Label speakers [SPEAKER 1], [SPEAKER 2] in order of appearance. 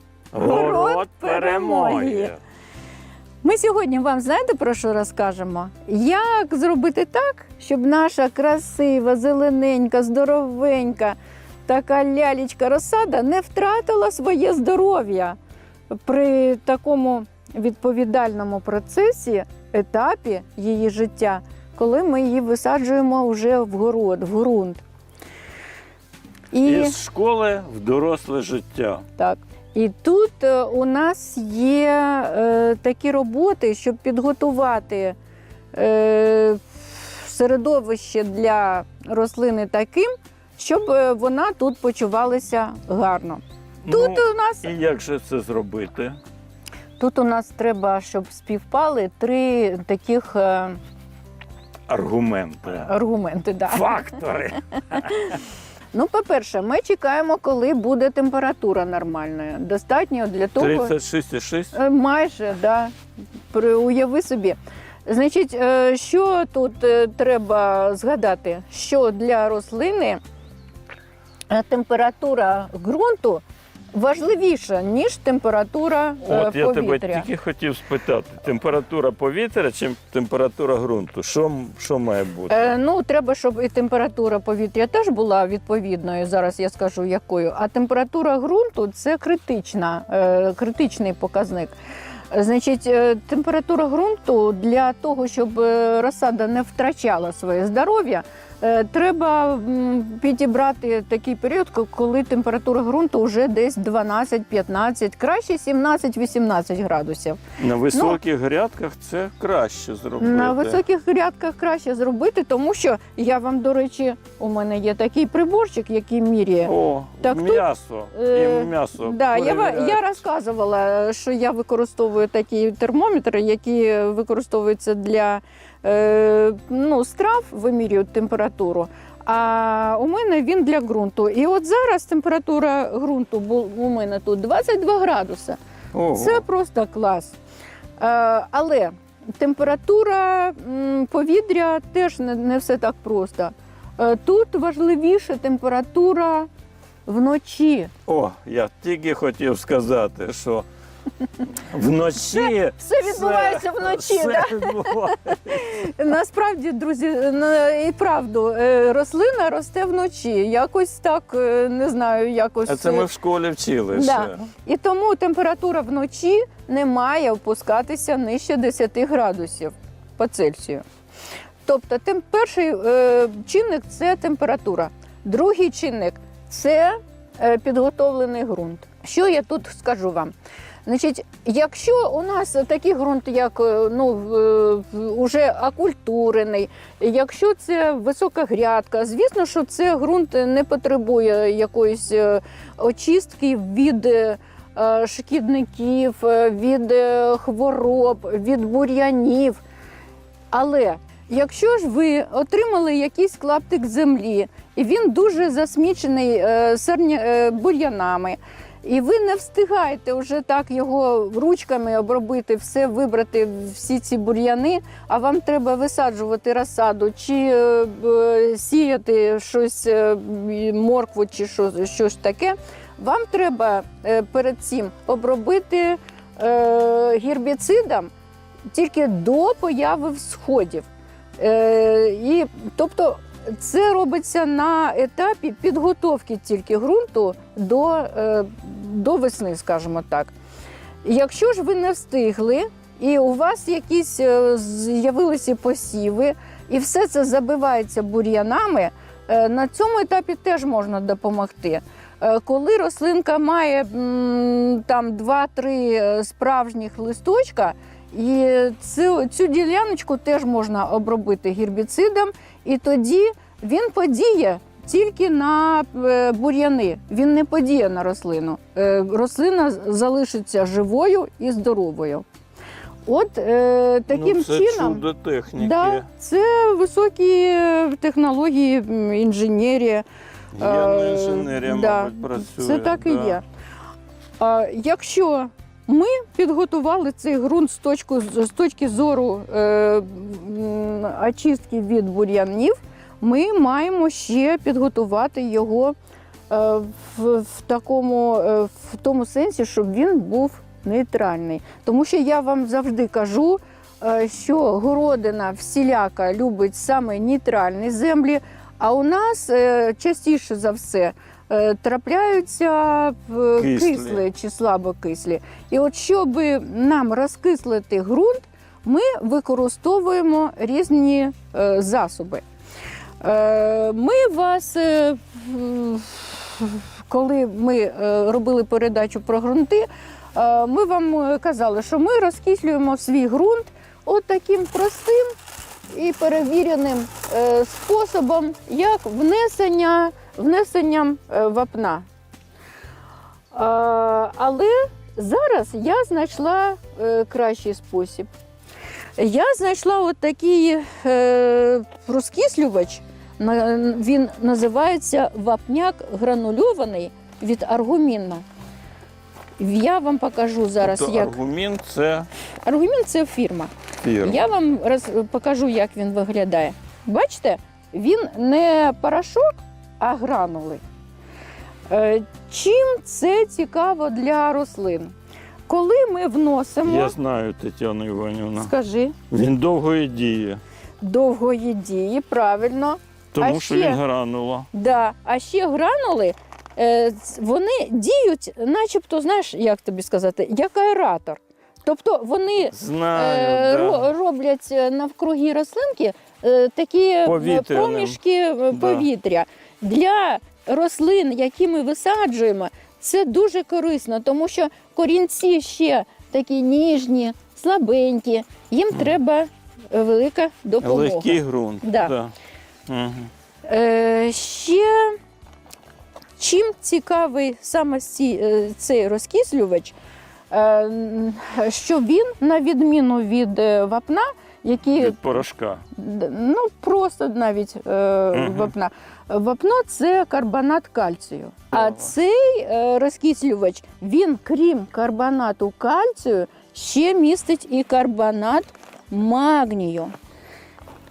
[SPEAKER 1] Город
[SPEAKER 2] «Город перемоги».
[SPEAKER 1] перемоги.
[SPEAKER 2] Ми сьогодні вам знаєте про що розкажемо? Як зробити так, щоб наша красива, зелененька, здоровенька така лялічка розсада не втратила своє здоров'я при такому відповідальному процесі, етапі її життя, коли ми її висаджуємо вже в город, в ґрунт. І...
[SPEAKER 1] Із школи в доросле життя.
[SPEAKER 2] Так. І тут е, у нас є е, такі роботи, щоб підготувати е, середовище для рослини таким, щоб е, вона тут почувалася гарно. Тут
[SPEAKER 1] ну,
[SPEAKER 2] у нас
[SPEAKER 1] і як же це зробити?
[SPEAKER 2] тут у нас треба, щоб співпали три таких е,
[SPEAKER 1] Аргументи.
[SPEAKER 2] аргументи. Да.
[SPEAKER 1] Фактори.
[SPEAKER 2] Ну, по-перше, ми чекаємо, коли буде температура нормальна. Достатньо для того.
[SPEAKER 1] 36,6.
[SPEAKER 2] Майже, Майже, да. При- Уяви собі. Значить, е, що тут е, треба згадати? Що для рослини е, температура ґрунту важливіша, ніж температура е,
[SPEAKER 1] От я тебе тільки хотів спитати: температура повітря чи температура ґрунту? Що, що має бути?
[SPEAKER 2] Е, ну, треба, щоб і температура повітря теж була відповідною. Зараз я скажу якою. А температура ґрунту це критична, е, критичний показник. Е, Значить, е, температура ґрунту для того, щоб е, розсада не втрачала своє здоров'я, е, треба підібрати такий період, коли температура ґрунту вже десь 12-15, краще 17-18 градусів.
[SPEAKER 1] На високих грядках це краще зробити.
[SPEAKER 2] На високих грядках краще зробити, тому що я вам, до речі, у мене є такий приборчик, який міряє.
[SPEAKER 1] О,
[SPEAKER 2] Так
[SPEAKER 1] м'ясо.
[SPEAKER 2] е,
[SPEAKER 1] м'ясо.
[SPEAKER 2] Да, я, я розказувала, що я використовую такі термометри, які використовуються для е, ну, страв, вимірюють температуру. А у мене він для ґрунту. І от зараз температура ґрунту у мене тут 22 градуси.
[SPEAKER 1] Ого.
[SPEAKER 2] Це просто клас. Е, але температура повітря теж не, все так просто. Е, тут важливіше температура вночі.
[SPEAKER 1] О, я тільки хотів сказати, що вночі.
[SPEAKER 2] Все відбувається вночі.
[SPEAKER 1] все
[SPEAKER 2] Да?
[SPEAKER 1] відбувається.
[SPEAKER 2] Насправді, друзі, і правду, е, рослина росте вночі. Якось так, е, не знаю, якось.
[SPEAKER 1] А це ми в школі вчили
[SPEAKER 2] Да.
[SPEAKER 1] ще.
[SPEAKER 2] І тому температура вночі не має опускатися нижче 10 градусів по Цельсію. Тобто, тем, перший е, чинник це температура. Другий чинник це е, підготовлений ґрунт. Що я тут скажу вам? Значить, якщо у нас такий ґрунт, як е, ну, е, уже окультурений, якщо це висока грядка, звісно, що це ґрунт не потребує якоїсь е, очистки від шкідників, від хвороб, від бур'янів. Але якщо ж ви отримали якийсь клаптик землі, і він дуже засмічений бур'янами, і ви не встигаєте вже так його ручками обробити, все вибрати, всі ці бур'яни, а вам треба висаджувати розсаду, чи е, сіяти щось, е, моркву, чи що, щось таке, вам треба е, перед цим обробити гербіцидом тільки до появи всходів. І, тобто це робиться на етапі підготовки тільки ґрунту до, е, до весни, скажімо так. Якщо ж ви не встигли, і у вас якісь е, з'явилися посіви, і все це забивається бур'янами, е, на цьому етапі теж можна допомогти. Коли рослинка має там 2-3 справжніх листочка, і цю, цю діляночку теж можна обробити гербіцидом, і тоді він подіє тільки на е, бур'яни. Він не подіє на рослину. Е, Рослина залишиться живою і здоровою. От е, таким
[SPEAKER 1] ну, це
[SPEAKER 2] чином.
[SPEAKER 1] чудо техніки.
[SPEAKER 2] Да, це високі технології, інженерія.
[SPEAKER 1] Генна
[SPEAKER 2] Е,
[SPEAKER 1] інженерія,
[SPEAKER 2] да,
[SPEAKER 1] мабуть, працює.
[SPEAKER 2] Це так і є. А, якщо ми підготували цей ґрунт з точки, з точки зору е, очистки від бур'янів, ми маємо ще підготувати його е, в, в, такому, е, в тому сенсі, щоб він був нейтральний. Тому що я вам завжди кажу, е, що городина всіляка любить саме нейтральні землі, а у нас частіше за все трапляються е,
[SPEAKER 1] Кислі.
[SPEAKER 2] кислі чи слабокислі. І от щоб нам розкислити ґрунт, ми використовуємо різні е, засоби. Е, Ми вас, коли ми робили передачу про ґрунти, ми вам казали, що ми розкислюємо свій ґрунт от таким простим і перевіреним способом, як внесення, внесенням е, вапна. Але зараз я знайшла е, кращий спосіб. Я знайшла от такий е, розкислювач. Він називається вапняк гранульований від аргумінна. Я вам покажу зараз,
[SPEAKER 1] Тобто
[SPEAKER 2] як
[SPEAKER 1] аргумент це
[SPEAKER 2] аргумін це фірма.
[SPEAKER 1] фірма.
[SPEAKER 2] Я вам роз... покажу, як він виглядає. Бачите, він не порошок, а гранули. Е, Чим це цікаво для рослин? Коли ми вносимо,
[SPEAKER 1] Я знаю, Тетяна Іванівна.
[SPEAKER 2] скажи,
[SPEAKER 1] Він довгої діє,
[SPEAKER 2] довгої дії, правильно.
[SPEAKER 1] тому
[SPEAKER 2] А
[SPEAKER 1] що
[SPEAKER 2] ще?
[SPEAKER 1] він гранула.
[SPEAKER 2] Да. А ще гранули, е, вони діють, начебто, знаєш, як тобі сказати, як аератор. Тобто вони
[SPEAKER 1] Знаю,
[SPEAKER 2] е,
[SPEAKER 1] да.
[SPEAKER 2] роблять навкруги рослинки такі
[SPEAKER 1] Повітряним.
[SPEAKER 2] проміжки е,
[SPEAKER 1] Да.
[SPEAKER 2] Для рослин, які ми висаджуємо, це дуже корисно, тому що корінці ще такі ніжні, слабенькі, їм треба е, велика допомога.
[SPEAKER 1] Легкий ґрунт.
[SPEAKER 2] Да.
[SPEAKER 1] Угу.
[SPEAKER 2] Е, ще чим цікавий саме е, цей розкислювач, е, що він, на відміну від вапна, який
[SPEAKER 1] Від порошка.
[SPEAKER 2] ну просто навіть е,
[SPEAKER 1] Мгм.
[SPEAKER 2] вапна. Вапно це карбонат кальцію. А цей е, розкислювач, він, крім карбонату кальцію, ще містить і карбонат магнію.